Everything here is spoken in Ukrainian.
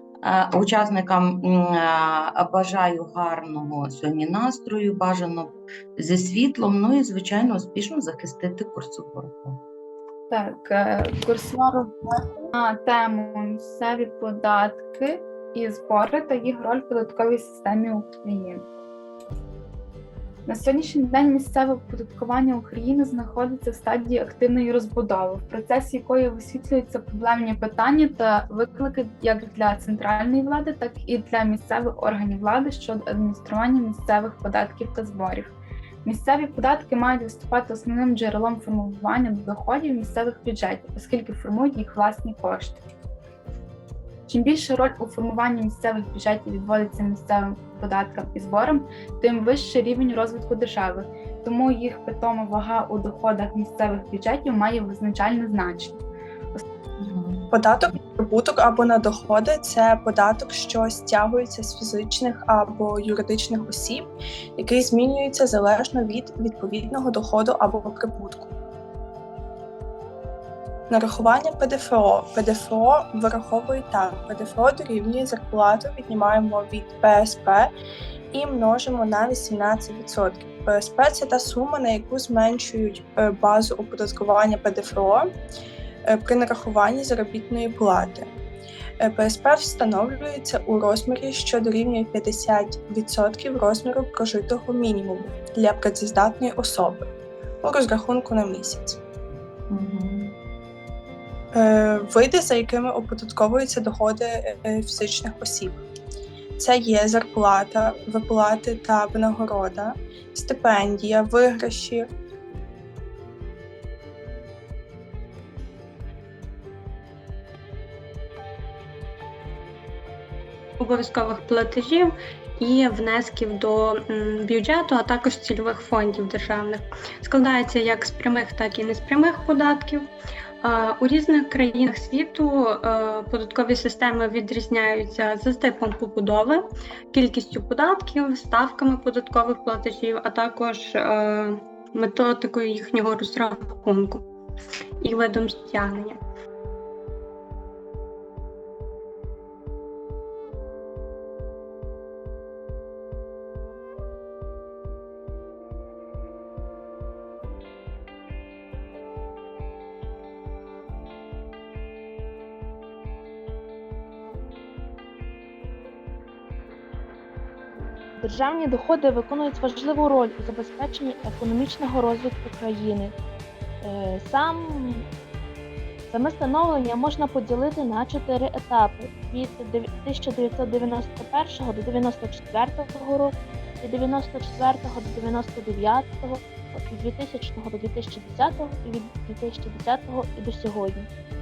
е, учасникам е, бажаю гарного сьогодні настрою, бажано зі світлом, ну і звичайно успішно захистити курсову роботу. Так, е, курсова робота на тему місцеві податки і збори та їх роль в податковій системі України. На сьогоднішній день місцеве оподаткування України знаходиться в стадії активної розбудови, в процесі якої висвітлюються проблемні питання та виклики як для центральної влади, так і для місцевих органів влади щодо адміністрування місцевих податків та зборів. Місцеві податки мають виступати основним джерелом формування доходів місцевих бюджетів, оскільки формують їх власні кошти. Чим більша роль у формуванні місцевих бюджетів відводиться місцевим податкам і зборам, тим вищий рівень розвитку держави, тому їх питома вага у доходах місцевих бюджетів має визначальне значення. Податок на прибуток або на доходи це податок, що стягується з фізичних або юридичних осіб, який змінюється залежно від відповідного доходу або прибутку. Нарахування ПДФО. ПДФО вираховують так. ПДФО дорівнює зарплату, віднімаємо від ПСП і множимо на 18%. ПСП це та сума, на яку зменшують е, базу оподаткування ПДФО е, при нарахуванні заробітної плати. Е, ПСП встановлюється у розмірі, що дорівнює 50% розміру прожитого мінімуму для працездатної особи у розрахунку на місяць. Е, Види, за якими оподатковуються доходи е, фізичних осіб. Це є зарплата, виплати та винагорода, стипендія, виграші, обов'язкових платежів і внесків до бюджету, а також цільових фондів державних. Складається як з прямих, так і не з прямих податків. У різних країнах світу е, податкові системи відрізняються за типом побудови, кількістю податків, ставками податкових платежів, а також е, методикою їхнього розрахунку і видом стягнення. Державні доходи виконують важливу роль у забезпеченні економічного розвитку країни. Е, Сам саме становлення можна поділити на чотири етапи: від 1991 до 94 року, від 94 до 99, від 2000 до 2010 і від 2010 і до сьогодні.